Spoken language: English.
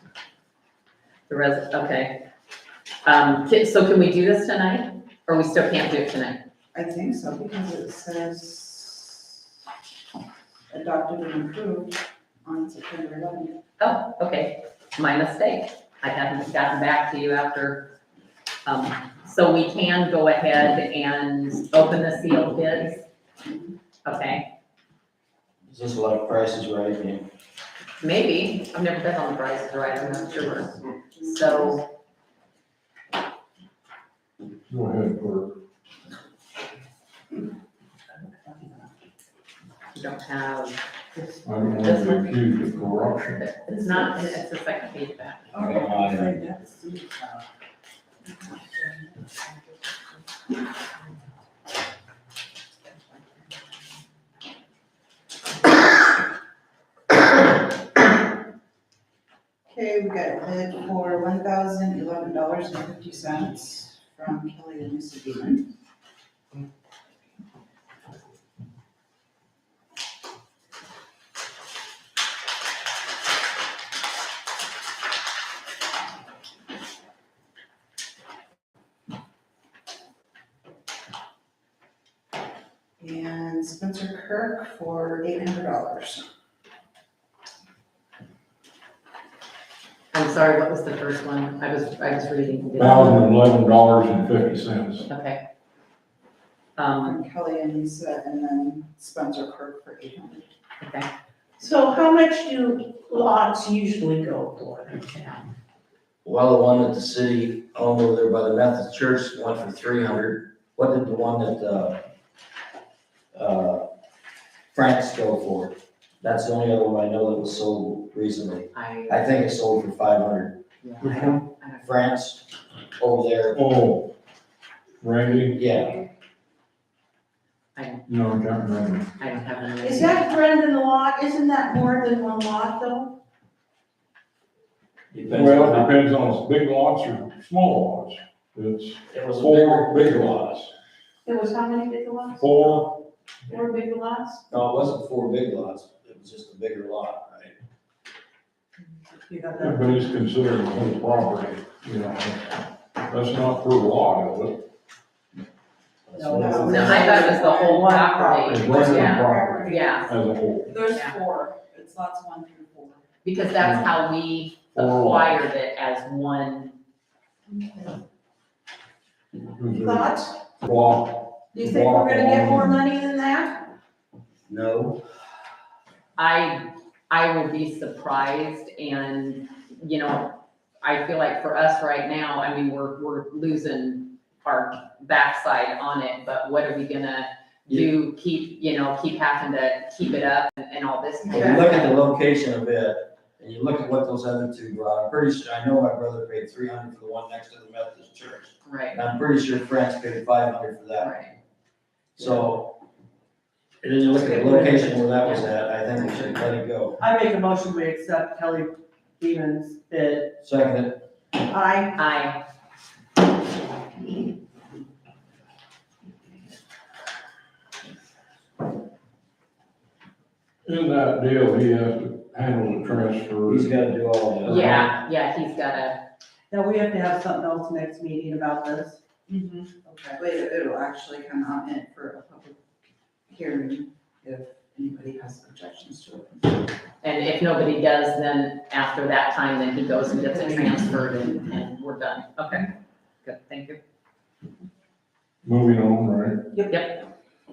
The res, okay. Um, ca- so can we do this tonight, or we still can't do it tonight? I think so, because it says adopted and approved on September eleventh. Oh, okay, my mistake, I hadn't gotten back to you after, um, so we can go ahead and open the sealed bids? Okay, Is this like prices right and maybe, I've never been on the prices right, I'm not sure, Mm-hmm. so, Go ahead, Bert. you don't have, I don't want to be accused of corruption. it's not, it's the second page back. Okay, we got bid for one thousand eleven dollars and fifty cents from Kelly and Mrs. Beeman. And Spencer Kirk for eight hundred dollars. I'm sorry, what was the first one? I was, I was reading. Thousand eleven dollars and fifty cents. Okay. Um, From Kelly and Lisa, and then Spencer Kirk for eight hundred. okay, So how much do lots usually go for? Well, the one that the city owned over there by the Methodist Church went for three hundred. What did the one that, uh, uh, Frank's go for? That's the only other one I know that was sold recently. I, I think it sold for five hundred. I don't, I don't, France over there, Oh, Randy, yeah, no, I can't remember. I don't have any. Is that Brendan lot, isn't that more than one lot though? depends on Well, it how, depends on if it's big lots or small lots. It's it was a four big lots, There was how many big lots, four, four big lots? big, no, it wasn't four big lots, it was just a bigger lot, right? You got that? but it's considered a whole property, you know. That's not per lot, is it? That's what it No, was. No, I thought it was the whole property. It's rented Yeah. property Yeah, as a whole. There's Yeah. four, it's lots one through four. because that's how we Oh. Four lots. acquired it as one, Considered Thoughts? Block, Do you think we're gonna get more money than that? No, I, I would be surprised and, you know, I feel like for us right now, I mean, we're, we're losing our backside on it, but what are we gonna do? Keep, you know, keep having to keep it up and, and all this. when you look at the location of it, and you look at what those other two brought, I'm pretty sure, I know my brother paid three hundred for the one next to the Methodist church. Right, And I'm pretty sure France paid five hundred for that, right. so. And then you look at the location where that was at, I think we should let it go. I make a motion, we accept Kelly Beeman's bid. Second, it. I, I, in that deal, he has to handle the transfer. he's gotta do all of that. Yeah, yeah, he's got a, now we have to have something else next meeting about this. Okay, but it- it'll actually come out in for a public hearing if anybody has objections to it. and if nobody does, then after that time, then he goes and gets it transferred and, and we're done. Okay, good, thank you. Moving on, right? Yep.